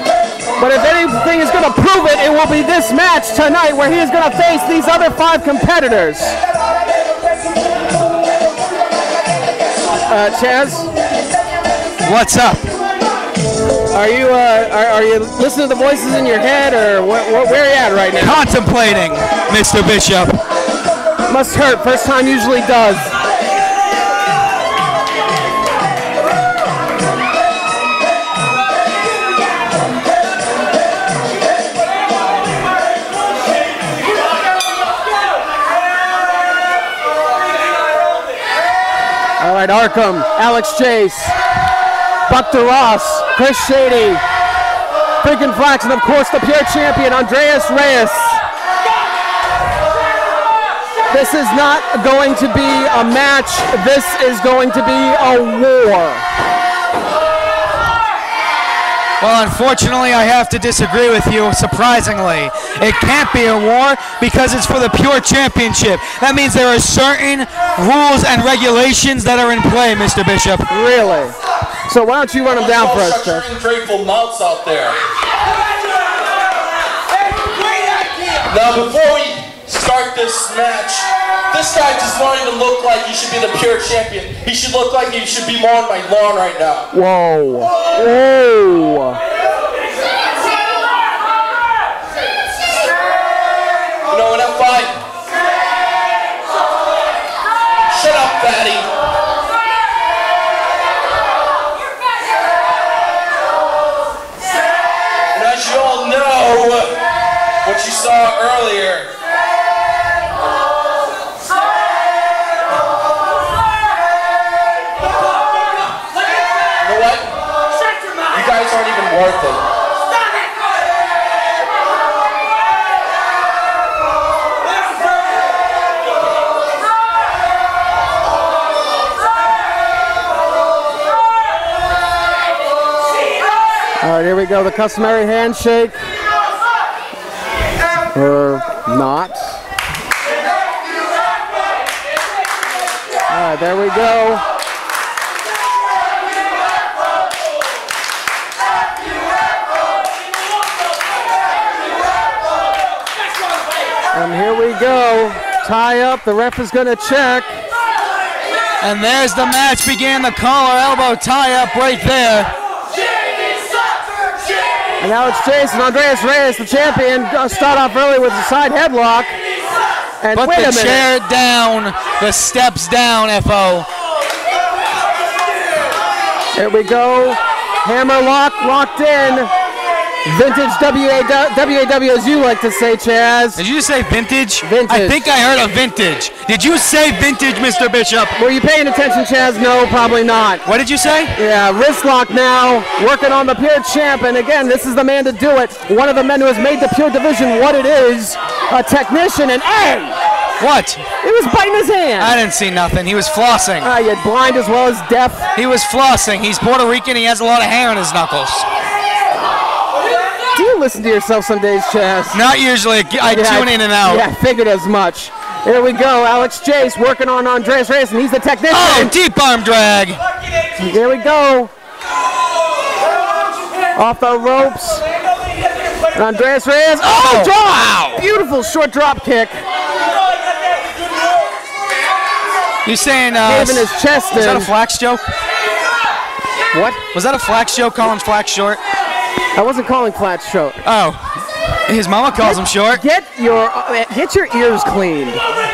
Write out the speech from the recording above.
But if anything is going to prove it, it will be this match tonight where he is going to face these other five competitors. Uh, Chaz, What's up? Are you uh, are, are you listening to the voices in your head, or where are you at right now? Contemplating, Mr. Bishop. Must hurt. First time usually does. All right, Arkham, Alex Chase, Buck DeRoss, Chris Shady, Freaking Flax, and of course the pure champion, Andreas Reyes. This is not going to be a match. This is going to be a war. Well, unfortunately, I have to disagree with you, surprisingly. It can't be a war because it's for the pure championship. That means there are certain rules and regulations that are in play, Mr. Bishop. Really? So why don't you run them down for us, Chris? Such ungrateful mouths out there. Now, before we start this match, this guy does not even look like he should be the pure champion. He should look like he should be mowing my lawn right now. Whoa. Whoa. earlier. You know what? You guys aren't even worth it. All right, here we go. The customary handshake. Or not. There we go. And here we go. Tie up. The ref is going to check. And there's the match began. The collar elbow tie up right there. And now it's Jason Andreas Reyes, the champion. Start off early with a side headlock. And Put wait the a minute. chair down, the steps down, FO. Here we go. Hammer lock locked in. Vintage WAW, as you like to say, Chaz. Did you just say vintage? Vintage. I think I heard a vintage. Did you say vintage, Mr. Bishop? Were you paying attention, Chaz? No, probably not. What did you say? Yeah, wrist lock now, working on the pure champ. And again, this is the man to do it. One of the men who has made the pure division what it is. A technician, and hey! What? He was biting his hand. I didn't see nothing. He was flossing. Ah, you blind as well as deaf. He was flossing. He's Puerto Rican. He has a lot of hair on his knuckles. Do you listen to yourself some days, Chaz? Not usually. I Yeah, tune in and out. Yeah, figured as much. Here we go. Alex Chase working on Andreas Reyes, and he's the technician. Oh, deep arm drag. Here we go. Off the ropes. And Andreas Reyes. Oh, Oh, drop! wow. Beautiful short drop kick. You saying uh, Gave in his chest Was that a in. flax joke? What? Was that a flax joke? Calling flax short? I wasn't calling flax short. Oh, his mama calls him short. Get your uh, get your ears cleaned.